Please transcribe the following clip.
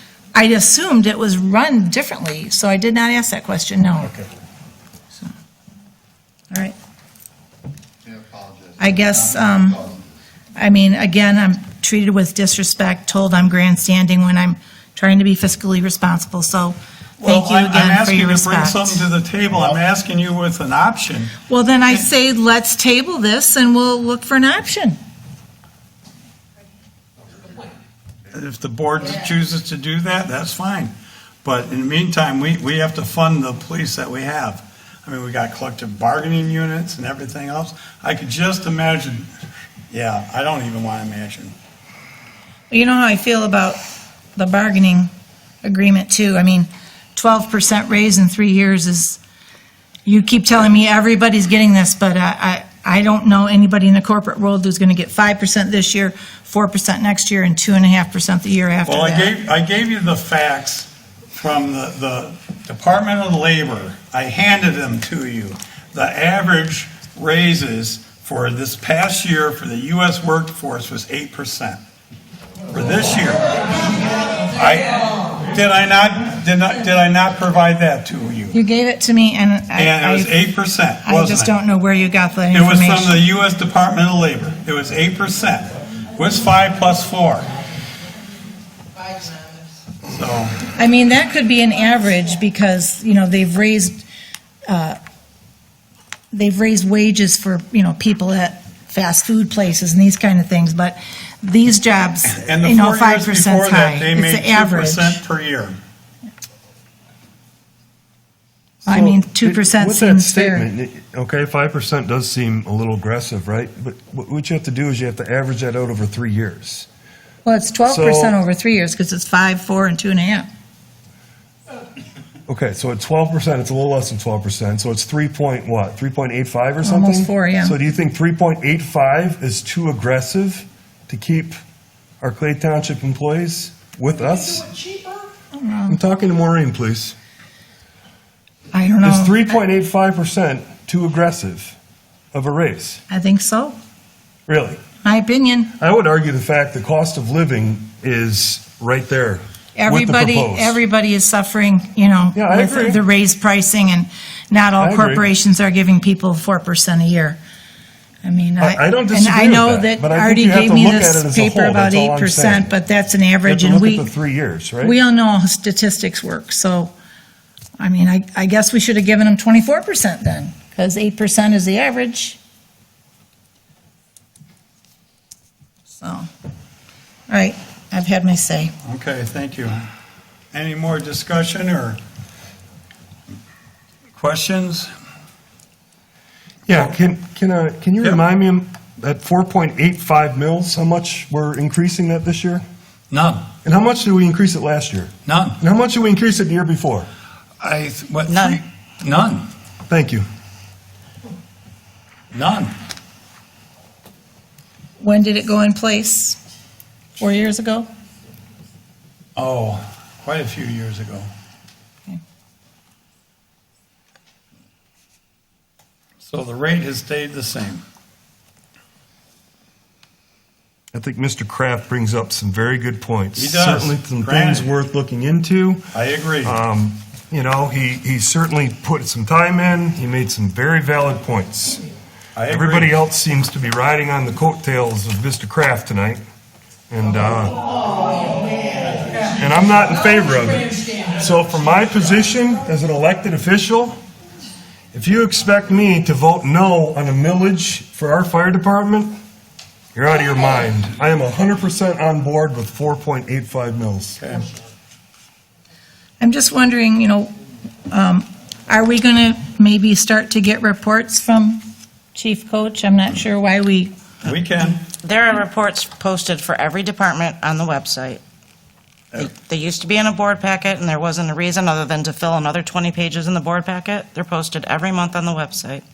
I assumed it was run differently, so I did not ask that question, no. Okay. So, All right, I apologize. I guess, um, I mean, again, I'm treated with disrespect, told I'm grandstanding when I'm trying to be fiscally responsible, so Well, thank you I'm I'm again for asking you your to bring respect. something to the table. I'm asking you with an option. Well, then I say, let's table this and we'll look for an option. If the board chooses to do that, that's fine. But in the meantime, we, we have to fund the police that we have. I mean, we got collective bargaining units and everything else. I could just imagine, yeah, I don't even want to imagine. You know how I feel about the bargaining agreement too. I mean, twelve percent raise in three years is, you keep telling me everybody's getting this, but I, I, I don't know anybody in the corporate world who's gonna get five percent this year, four percent next year, and two and a half percent the year after Well, I that. gave, I gave you the facts from the, the Department of Labor. I handed them to you. The average raises for this past year for the US workforce was eight percent. For this year. I, did I not, did not, did I not provide that to you? You gave it to me and I. And it was I- eight percent, I wasn't it? just don't know where you got that It was information. from the U.S. Department of Labor. It was eight percent. What's five plus four? So, I mean, that could be an average because, you know, they've raised, uh, they've raised wages for, you know, people at fast food places and these kind of things, but these jobs, and the you know, four five years percent before high. that, they It's made the two average. percent per year. I mean, So, two percent with that seems fair. statement, it- Okay, five percent does seem a little aggressive, right? But wh- what you have to do is you have to average that out over three years. Well, it's twelve percent So- over three years because it's five, four, and two and a half. Okay, so at twelve percent, it's a little less than twelve percent, so it's three point what, three point eight five or something? four, yeah. So do you think three point eight five is too aggressive to keep our Clay Township employees with us? I'm talking to Maureen, please. I don't Is know. three point eight five percent too aggressive of a raise? I think so. Really? My opinion. I would argue the fact the cost of living is right there. Everybody, proposed. everybody is suffering, you know, Yeah, I agree. with the raised pricing, and not I all agree. corporations are giving people 4% a year. I mean, I... I- I don't disagree And I with know that, that but I think Artie you have gave to me look at it this as a whole, paper about that's all I'm 8%, saying. but that's an You have average, to and look we... at the three years, right? We all know how statistics work, so, I mean, I, I guess we should have given them 24% then, because 8% is the average. So, all right, I've had my say. Okay, thank you. Any more discussion or questions? Yeah, can, can, uh, can you Yeah. remind me, at four point eight five mils, how much we're increasing that this year? None, And how much did we increase it last year? none. And how much did we increase it the year before? I, what? three- None. None, Thank you. none. When did it go in place? Four years ago? Oh, quite a few years ago. Okay. So the rate has stayed the same. I think Mr. Kraft brings up some very good points. He does. Certainly some things Granted. worth looking into. I agree. Um, You know, he, he certainly put some time in, he made some very valid points. I agree. Everybody else seems to be riding on the coattails of Mr. Kraft tonight, and, uh, and I'm not in favor of it. So from my position as an elected official, if you expect me to vote no on a millage for our fire department, you're out of your mind. I am 100% on board with 4.85 mils. Okay. I'm just wondering, you know, um, are we going to maybe start to get reports from Chief Coach? I'm not sure why we, We can. There are reports posted for every department on the website. They- They used to be in a board packet, and there wasn't a reason other than to fill another 20 pages in the board packet. They're posted every month on the website,